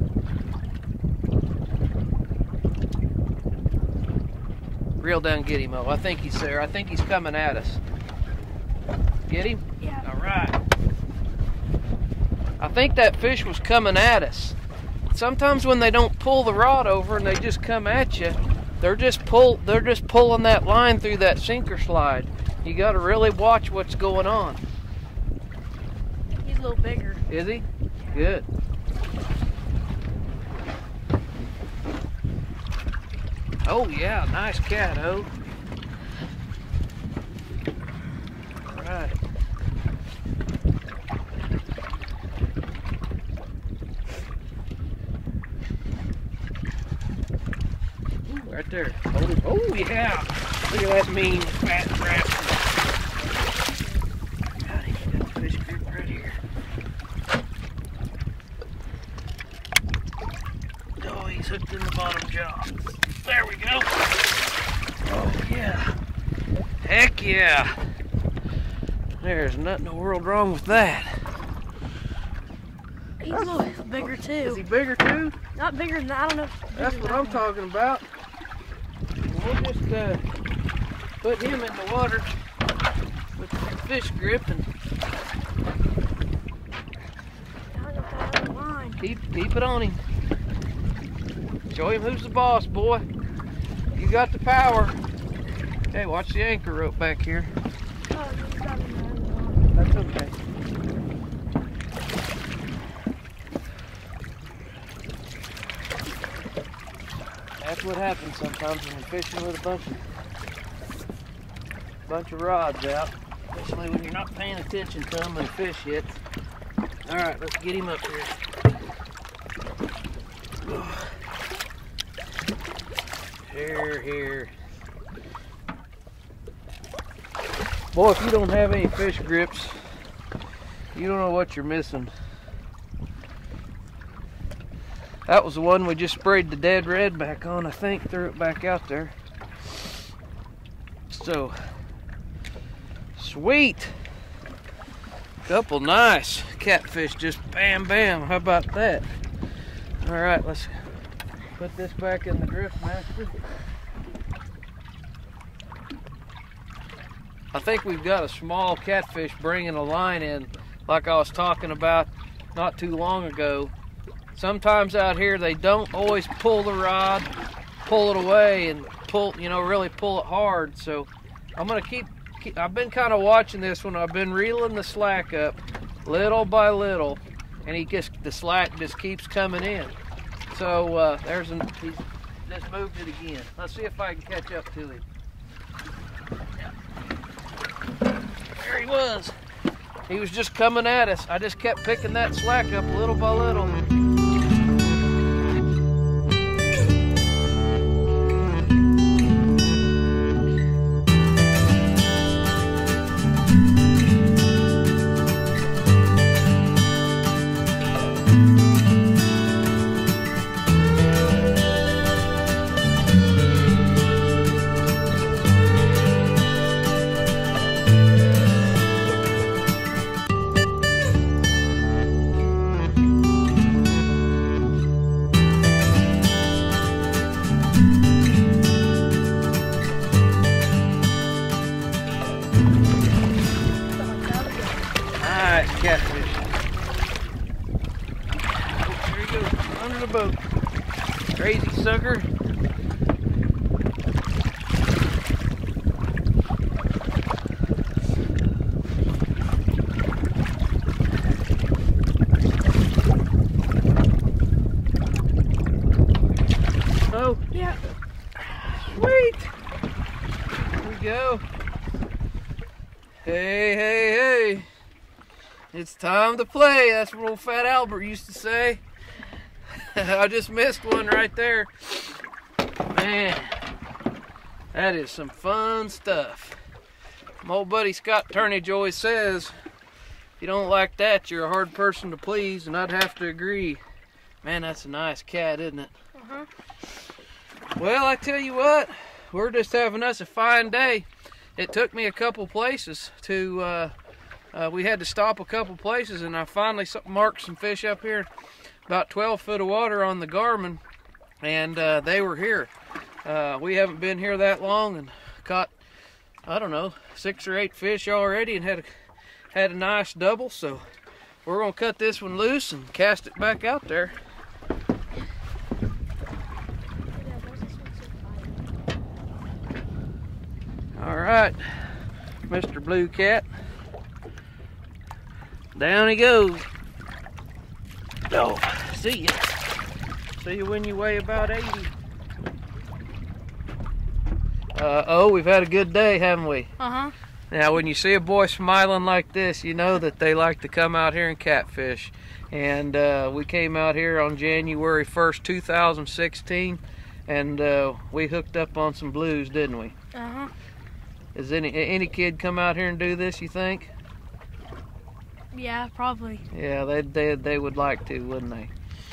Reel down, get him, oh. I think he's there. I think he's coming at us. Get him? Yeah. All right. I think that fish was coming at us. Sometimes when they don't pull the rod over and they just come at you, they're just pull they're just pulling that line through that sinker slide. You got to really watch what's going on. He's a little bigger. Is he? Good. Oh yeah, nice cat, oh. All right. Ooh, right there. Oh, oh yeah. Look at that mean fat rascal. Got him. Got the fish grip right here. Oh, he's hooked in the bottom jaw. There we go. Oh, yeah. There's nothing in the world wrong with that. He's a little bigger too. Is he bigger too? Not bigger than I don't know. That's what I'm talking about. We'll just uh, put him in the water with the fish grip and that. I got that other line. keep keep it on him. Show him who's the boss, boy. You got the power. Hey, watch the anchor rope back here. Oh. That's okay. That's what happens sometimes when you're fishing with a bunch of bunch of rods out, especially when you're not paying attention to them and fish hit. All right, let's get him up here. Here, here. Boy, if you don't have any fish grips, you don't know what you're missing. That was the one we just sprayed the dead red back on, I think, threw it back out there. So, sweet. Couple nice catfish, just bam bam. How about that? All right, let's put this back in the drift master. I think we've got a small catfish bringing a line in, like I was talking about not too long ago. Sometimes out here they don't always pull the rod, pull it away, and pull, you know, really pull it hard. So I'm gonna keep. keep I've been kind of watching this one. I've been reeling the slack up, little by little, and he just the slack just keeps coming in. So uh, there's an. He's just moved it again. Let's see if I can catch up to him. There he was. He was just coming at us. I just kept picking that slack up little by little. It's time to play. That's what old Fat Albert used to say. I just missed one right there. Man, that is some fun stuff. My old buddy Scott Turnage always says, if you don't like that, you're a hard person to please, and I'd have to agree. Man, that's a nice cat, isn't it? Uh-huh. Well, I tell you what, we're just having us a fine day. It took me a couple places to, uh, uh, we had to stop a couple places, and I finally marked some fish up here, about 12 foot of water on the Garmin, and uh, they were here. Uh, we haven't been here that long and caught, I don't know, six or eight fish already and had a, had a nice double, so we're gonna cut this one loose and cast it back out there. All right, Mr. Blue Cat. Down he goes. Oh, see ya. See you when you weigh about 80. Uh, oh, we've had a good day, haven't we? Uh-huh. Now, when you see a boy smiling like this, you know that they like to come out here and catfish. And uh, we came out here on January 1st, 2016, and uh, we hooked up on some blues, didn't we? Uh-huh. Is any any kid come out here and do this? You think? Yeah, probably. Yeah, they they they would like to, wouldn't they?